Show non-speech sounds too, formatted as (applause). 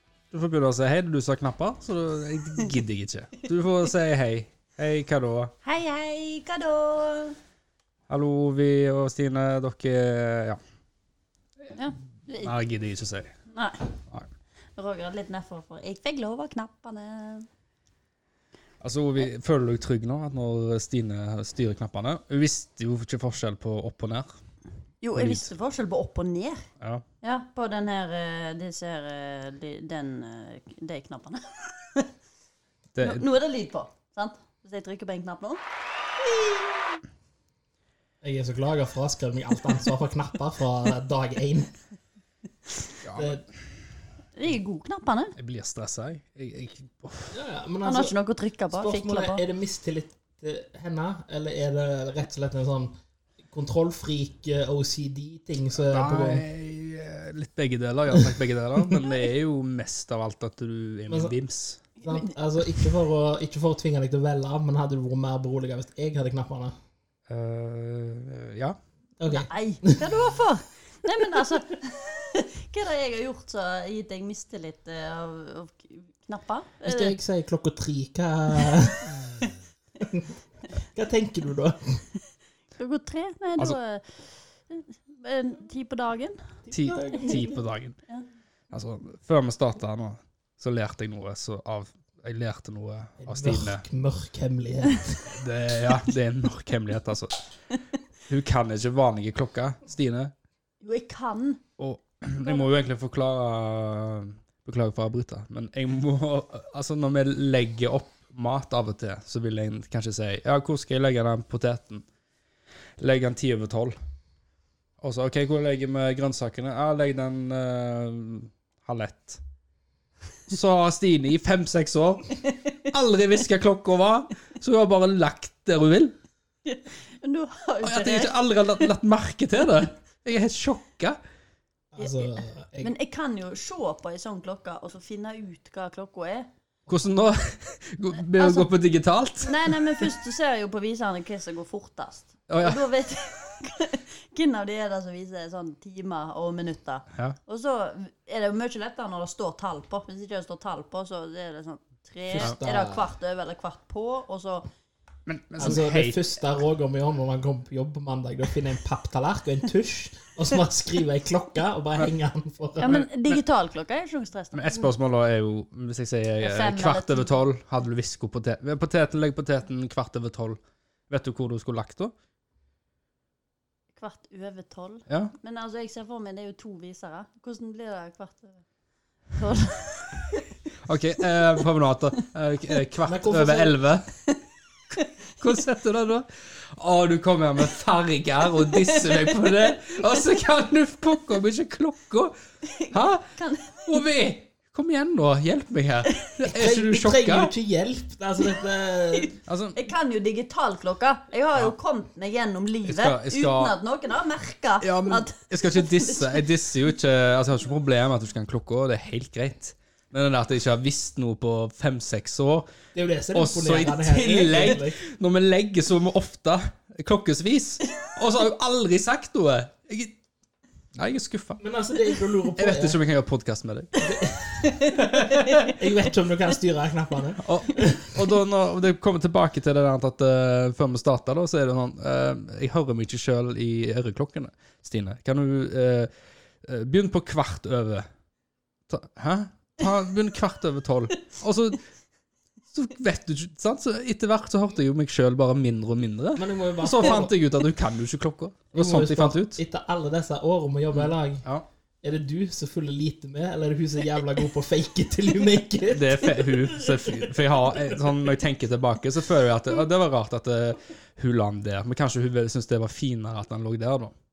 Du får begynne å si hei. Du sa knapper, så du- jeg gidder jeg ikke. Du får si hei. Hei, hva da? Hei, hei, hva da? Hallo, Ovi og Stine, dere Ja, Ja. nei, jeg gidder jeg ikke å si. Nei. Nei. Roger er litt nedfor, for jeg fikk lov av knappene. Altså, Ovi, Føler du deg trygg nå, at når Stine styrer knappene? Hun visste jo ikke forskjell på opp og ned. Jo, Lyd. jeg visste forskjell på opp og ned. Ja. Ja, på den her eh, disse her eh, ly- den, eh, de knappene. Det, Nå, nå er det lyd på, sant? Hvis jeg trykker på en knapp nå. Jeg er så glad jeg har fraskrevet meg alt ansvar for knapper fra dag én. ja, Det, De er gode knappene. jeg blir stressa, jeg. jeg, jeg uff. ja, ja, men Han har altså, ikke noe å trykke på. Fikle spørsmålet på. er det mistillit til henne, eller er det rett og slett en sånn kontrollfrik eh, OCD-ting som er på gang? Nei, eh, litt begge deler. Jeg har sagt begge deler, men det er jo mest av alt at du er Men min så- bims. Sant? Altså, ikke, for å, ikke for å tvinge deg til å velge, men hadde du vært mer beroliget hvis jeg hadde knappene? Eh, ja. Ok, Nei, hva er det var for? Nei, men altså (laughs) Hva er det jeg har gjort som har gitt deg mistillit eh, av, av k- knapper? Hvis Eh, jeg sier klokka tre, hva (laughs) Hva tenker du da? Klokka tre? Nei, Altså- da eh, Ti på dagen? Ti, ti på dagen. Ja. Altså, før vi starta nå, så lærte jeg noe så av Jeg lærte noe av Stine. Mørk, mørk hemmelighet. Det, ja, det er en mørk hemmelighet, altså. Hun kan ikke vanlige klokker, Stine. Jo, jeg kan. Og (clears throat) jeg må jo egentlig forklare Beklager for å avbryte, men jeg må (laughs) Altså, når vi legger opp mat av og til, så vil jeg kanskje si Ja, hvor skal jeg legge den poteten? Legg den ti over tolv. Og så OK, hvor legger vi grønnsakene? Ja, legg den eh, halv ett. Så har Stine i fem-seks år aldri visst hva klokka var, så hun har bare lagt der hun vil. Men du har jo Og at ikke jeg det. ikke aldri har latt, latt merke til det. Jeg er helt sjokka. Altså, jeg, Men jeg kan jo se på ei sånn klokke og så finne ut hva klokka er. Hvordan nå? (laughs) Begynner å Altså- gå på digitalt? Nei, nei, men først så ser jeg jo på viserne hva som går fortest. Å ja. Og da vet jeg (laughs) hvem av de er det som viser sånn timer og minutter. ja. Og så er det jo mye lettere når det står tall på. Hvis ikke det står tall på, så er det sånn tre Første- Er det kvart over eller kvart på, og så Men, men sånn altså, det helt første Roger må gjøre når han kommer på jobb på mandag, da finner jeg en papptallerken og en tusj, og så bare skriver jeg klokka og bare henger den Ja, foran. men digitalklokka er ikke noe stress. da. men et spørsmål da er jo Hvis jeg sier eh, Fem eller kvart ti. over tolv, hadde du visst hvor potet- Men poteten Legg poteten kvart over tolv. Vet du hvor du skulle lagt da? Kvart over tolv. Ja. Men altså, jeg ser for meg det er jo to visere. Hvordan blir det kvart over tolv? OK, eh, promenader. Eh, k- eh, Men kvart hvorfor over så- elleve. Hvordan setter du det da? Å, du kommer her med farger og disser meg på det, og så kan du plukke opp ikke klokka! Hæ? Kan- Ovi! Kom igjen, nå. Hjelp meg her. Er ikke du Jeg trenger sjokka? jo ikke hjelp. Altså, dette Altså, Jeg kan jo digitalklokka. Jeg har jo kommet meg gjennom livet skal- jeg skal- uten at noen har merka Ja, men at (laughs) jeg skal ikke disse. Jeg disser jo ikke Altså, jeg har ikke problemer med at du ikke kan klokka, det er helt greit. Men det der at jeg ikke har visst noe på fem-seks år, Det er jo det som er og så i imponerende her, tillegg egentlig. Når vi legger så mye ofte, klokkesvis, og så har jeg aldri sagt noe jeg, Nei, jeg er skuffa. Men altså, det jeg da lurer på Jeg vet er ikke om jeg kan gjøre podkast med deg. Jeg vet ikke om du kan styre knappene. Og, og da, når det kommer tilbake til det der at eh, før vi starta, da, så er det sånn eh, Jeg hører meg ikke sjøl i øreklokkene, Stine. Kan du eh, eh, Begynn på kvart over. Ta, hæ? Ta, begynn kvart over tolv. Og så så vet du ikke sant? Så Etter hvert så hørte jeg jo meg sjøl bare mindre og mindre. Men jeg må jo bare Og så fant jeg ut at du kan jo ikke klokka. Det var må jo sånt jeg fant spørre, ut. Etter alle disse årene med å jobbe i lag, Ja, er det du som følger lite med, eller er det hun som er jævla god på å fake it til you make it? det er fe hun. Så, f- for jeg har, eh, sånn, når jeg tenker tilbake, så føler jeg at det, ja, det var rart at eh, hun la den der. Men kanskje hun syntes det var finere at den lå der, da.